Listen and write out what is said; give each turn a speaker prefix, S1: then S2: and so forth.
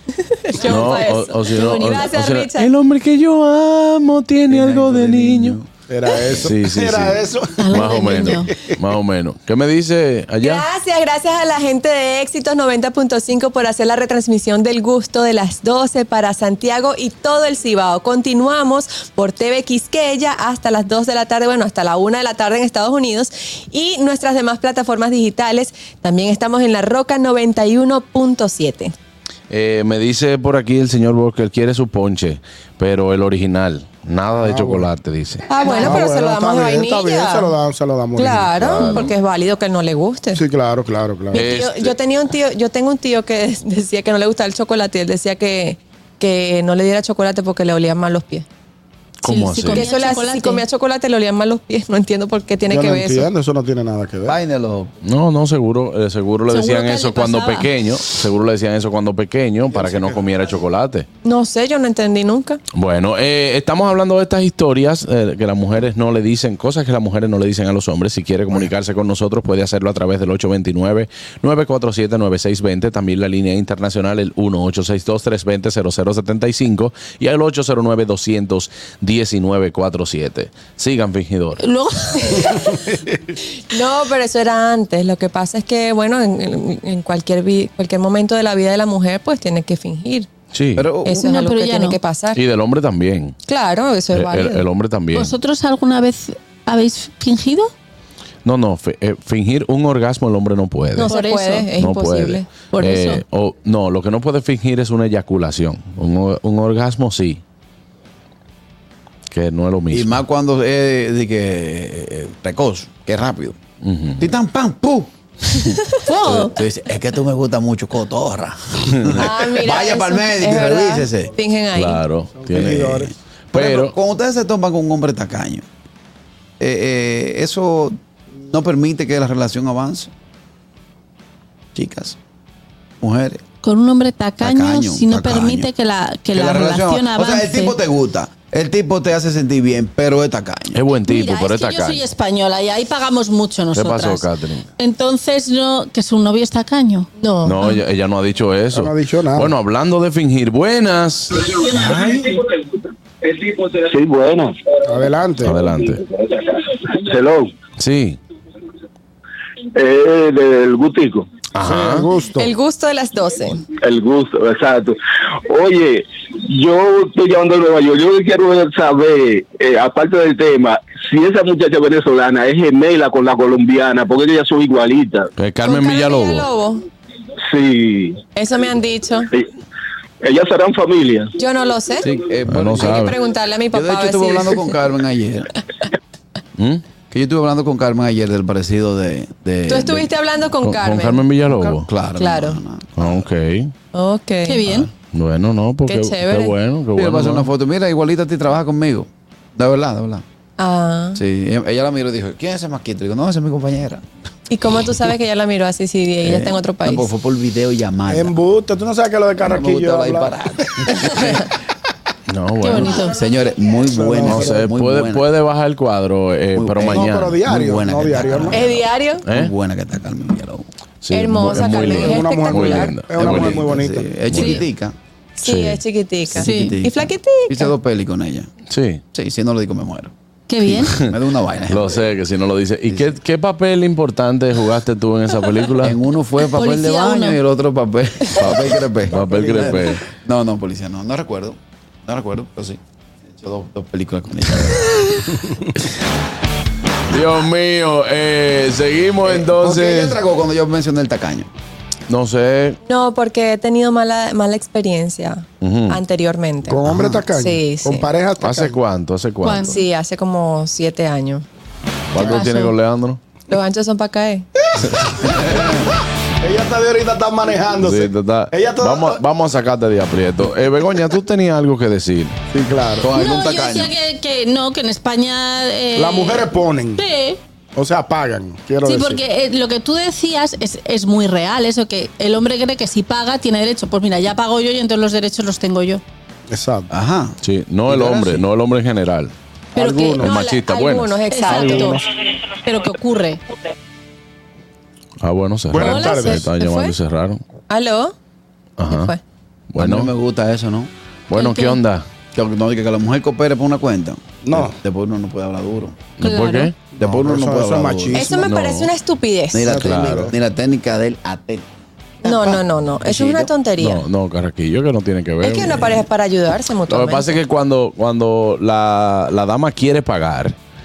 S1: Yo
S2: No,
S1: para
S2: o-
S1: eso.
S2: o si no, o-
S1: Gracias,
S2: o si no,
S1: Richard.
S2: el hombre que yo amo tiene, algo de niño.
S3: Era eso.
S2: Sí, sí,
S3: Era
S2: sí.
S3: eso.
S4: Algo
S2: Más
S4: de
S2: o menos.
S4: niño.
S2: Más o menos. ¿Qué me dice allá?
S1: Gracias, gracias a la gente de Éxitos 90.5 por hacer la retransmisión del gusto de las 12 para Santiago y todo el Cibao. Continuamos por TV Quisqueya hasta las 2 de la tarde, bueno, hasta la 1 de la tarde en Estados Unidos y nuestras demás plataformas digitales. También estamos en la Roca 91.7.
S2: Eh, me dice por aquí el señor Bosch que él quiere su ponche, pero el original. Nada de
S3: Ah,
S2: chocolate, dice.
S1: Ah, bueno,
S3: Ah,
S1: pero se
S3: bueno,
S1: lo
S3: está
S1: damos de
S3: bien,
S1: vainilla.
S3: está bien, se lo damos, se lo damos.
S1: Claro, porque es válido que no le guste.
S3: Sí, claro, claro, claro.
S2: Eh,
S1: Tío,
S2: Este-
S1: yo tenía un tío, yo tengo un tío que decía que no le gustaba el chocolate y él decía que, que no le diera chocolate porque le olían mal los pies.
S2: ¿Cómo
S4: sí,
S2: así?
S1: Que
S4: comía
S1: eso le hace- si
S4: chocolate.
S1: comía chocolate le olían mal los pies. No entiendo por qué tiene
S3: Yo
S1: que
S3: no
S1: ver eso.
S3: entiendo, eso no tiene nada que ver.
S5: Váinelo.
S2: No, no, seguro, eh, seguro le
S4: Seguro
S2: decían
S4: que
S2: eso
S4: le
S2: cuando
S4: pasaba.
S2: pequeño. Seguro le decían eso cuando pequeño para que no comiera chocolate.
S1: No sé, yo no entendí nunca.
S2: Bueno, eh, estamos hablando de estas historias eh, que las mujeres no le dicen, cosas que las mujeres no le dicen a los hombres. Si quiere comunicarse con nosotros, puede hacerlo a través del 829-947-9620, también la línea internacional, el 1862-320-0075 y el 809-219-47. Sigan, fingidor.
S4: Luego,
S1: No, pero eso era antes. Lo que pasa es que, bueno, en, en- en cualquier, vi- cualquier momento de la vida de la mujer, pues tiene que fingir.
S2: Sí.
S5: Pero
S1: Eso es
S4: No,
S1: algo
S4: pero
S1: que
S4: ya
S1: tiene
S4: no.
S1: que pasar.
S2: y del hombre también. Eh,
S1: Claro, eso es
S2: El, el-
S1: válido.
S2: el hombre también.
S4: ¿vosotros alguna vez habéis fingido?
S2: No, no, fi- eh, fingir un orgasmo el hombre no puede.
S1: no se
S4: Por eso.
S1: puede, es
S2: no
S1: imposible.
S2: Puede.
S4: Por
S2: Eh,
S4: eso.
S2: o- no, lo que no puede fingir es una eyaculación. Un, o- un orgasmo sí. Que no es lo
S5: Y
S2: mismo.
S5: más cuando es de que eh, precoz, que es rápido.
S2: Ujú.
S5: Titan pam, pu.
S4: ¡Oh!
S5: Tú dices, es que tú me gusta mucho cotorra.
S1: Ah, mira,
S5: Vaya
S1: eso
S5: pa'l médico
S1: es
S5: y
S1: verdad.
S5: revísese.
S1: Fingen ahí.
S2: Claro. tiene-
S3: seguidores.
S5: Por ejemplo,
S2: pero
S5: cuando ustedes se toman con un hombre tacaño, eh, eh, eso no permite que la relación avance. Chicas, mujeres.
S4: Con un hombre tacaño,
S5: Tacaño,
S4: si no
S5: tacaño.
S4: permite que la, que la, relación, avance.
S5: O sea, el tipo te gusta, el tipo te hace sentir bien, pero es tacaño.
S2: es buen tipo,
S4: Mira,
S2: pero
S4: es
S2: está
S4: que yo
S2: acá.
S4: soy española y ahí pagamos mucho
S2: pasó,
S4: nosotras.
S2: Catherine?
S4: Entonces, no, que su novio es tacaño.
S1: No. Ah,
S2: No, ella, ella no ha dicho eso.
S3: no ha dicho nada.
S2: Bueno, hablando de fingir, buenas.
S6: Sí, bueno.
S3: Adelante.
S2: Adelante.
S6: Hello.
S2: Sí.
S6: Eh, del gutico.
S3: Sí, el gusto.
S1: El gusto de las 12.
S6: El gusto, exacto. Oye, yo estoy llamando a Nueva York. Yo quiero saber, eh, aparte del tema, si esa muchacha venezolana es gemela con la colombiana, porque ellas son igualitas.
S1: Con
S2: Eh, Carmen Villalobos.
S6: Sí.
S1: Eso me han dicho.
S6: Eh, Ellas serán familia.
S1: Yo no lo sé.
S5: eh,
S2: Ah, no
S5: yo-
S2: sabe.
S1: Hay que preguntarle a mi
S5: Yo
S1: papá.
S5: de
S1: a
S5: hecho
S1: ver
S5: estuve
S1: si-
S5: hablando con Carmen ayer.
S2: ¿Mm?
S5: Que yo estuve hablando con Carmen ayer del parecido de. de- Oh,
S1: Tú estuviste hablando con,
S2: Con, con
S1: Carmen.
S2: Carmen Villalobos.
S5: Claro.
S1: Claro.
S5: no, no, no.
S2: Ah, Ok.
S1: Ok.
S4: Qué bien.
S2: Bueno, no,
S1: Qué
S2: porque
S1: chévere.
S2: bueno, qué
S5: Sí, le
S2: bueno.
S5: pasé
S2: ¿no?
S5: una foto. Mira, igualita a ti trabaja conmigo. De verdad, de verdad.
S1: Ah.
S5: Sí, ella- ella la miró y dijo, ¿quién es ese maquito? Digo, no, esa es mi compañera.
S1: ¿Y cómo tú sabes que ella la miró así si ella está en otro país?
S5: Eh, No, porque fue por videollamada.
S3: Embuste, tú no sabes que lo
S5: No
S3: de
S5: me
S3: Carraquillo.
S5: gusta hablar
S3: habla-
S5: disparate.
S2: No, bueno.
S4: bonito.
S5: Señores, muy buena.
S2: No sé,
S5: muy
S2: puede,
S5: buena.
S2: puede bajar el cuadro, eh,
S5: Muy buena.
S2: pero
S3: No,
S2: mañana.
S3: pero diario.
S5: Muy buena
S3: no,
S5: que está.
S3: diario. no.
S1: ¿Es diario?
S2: ¿Eh?
S5: Muy buena que está Carmen Villalobos.
S2: Sí,
S1: Hermosa,
S2: es muy- es muy
S1: Carmen,
S2: linda.
S3: Es una mujer muy
S1: espectacular.
S3: linda. Es una mujer muy bonita.
S5: Sí, es chiquitica.
S1: Sí,
S2: Sí.
S1: es chiquitica.
S4: Sí.
S5: chiquitica.
S1: Y flaquitica.
S5: Hice dos pelis con ella.
S2: Sí,
S5: Sí, si no lo digo me muero.
S4: Qué bien.
S5: Me da una vaina.
S2: lo sé, que si no lo dice. ¿Y qué, qué papel importante jugaste tú en esa película?
S5: En uno fue papel de
S4: Policía
S5: baño
S4: uno.
S5: y el otro papel. Papel crepé.
S2: Papel crepé.
S5: No, no, policía, no. No recuerdo. No recuerdo, pero sí. He hecho dos, dos películas con ella.
S2: Dios mío, eh, seguimos
S5: Entonces, ¿Por qué ella
S2: entonces.
S5: tragó cuando yo mencioné el tacaño?
S2: No sé.
S1: No, porque he tenido mala, mala experiencia anteriormente.
S3: Con hombre tacaño.
S1: Sí, sí.
S3: Con pareja tacaño.
S2: ¿Hace cuánto? ¿Hace cuánto?
S1: Sí, hace como siete años.
S2: ¿Cuánto
S4: pasó?
S2: tiene con Leandro?
S1: Los anchos son para caer.
S3: Ella está de ahorita está manejándose.
S2: Sí, total.
S3: Ella está-
S2: vamos, a- vamos a sacarte de aprieto. Eh, Begoña, tú tenías algo que decir.
S3: Sí, claro.
S5: Con algún
S4: No, yo
S5: tacaño.
S4: decía que, que no, que en España. eh,
S3: Las mujeres ponen.
S4: Sí,
S3: O sea, pagan. Quiero
S4: Sí,
S3: decir.
S4: porque eh, lo que tú decías es, es muy real, eso que el hombre cree que si paga tiene derecho. Pues mira, ya pago yo y entonces los derechos los tengo yo.
S3: Exacto.
S5: Ajá.
S2: Sí, no el
S5: Ahora
S2: hombre,
S5: sí.
S2: no el hombre en general.
S4: Pero que,
S2: Algunos.
S4: no, la-
S2: Machista, bueno.
S1: Algunos, exacto.
S4: Exacto. Pero que ocurre.
S2: Ah, bueno, cerraron.
S3: Buenas Hola, tardes.
S2: Me están
S1: ¿se
S2: llamando
S1: fue?
S2: y cerraron.
S1: ¿Aló?
S2: Ajá.
S1: ¿Qué fue?
S5: A mí no
S2: Bueno,
S5: me gusta eso, ¿no?
S2: bueno, ¿qué onda?
S5: Que, no, que, que la mujer coopere por una cuenta.
S3: No.
S5: Después uno no puede hablar duro.
S2: ¿Por
S4: Claro.
S2: qué?
S5: Después
S3: No,
S5: uno no
S3: eso-
S5: puede
S3: eso es
S5: hablar
S3: machismo.
S5: duro.
S1: Eso me
S2: No.
S1: parece una estupidez.
S5: Ni la,
S2: Claro.
S5: técnica, ni la técnica del AT.
S1: No, no, no, no. Eso es una tontería.
S2: No, no, Carraquillo, que no tiene que ver.
S1: Es que una pareja es para ayudarse
S2: Lo
S1: mutuamente.
S2: que pasa es que cuando, cuando la, la dama quiere pagar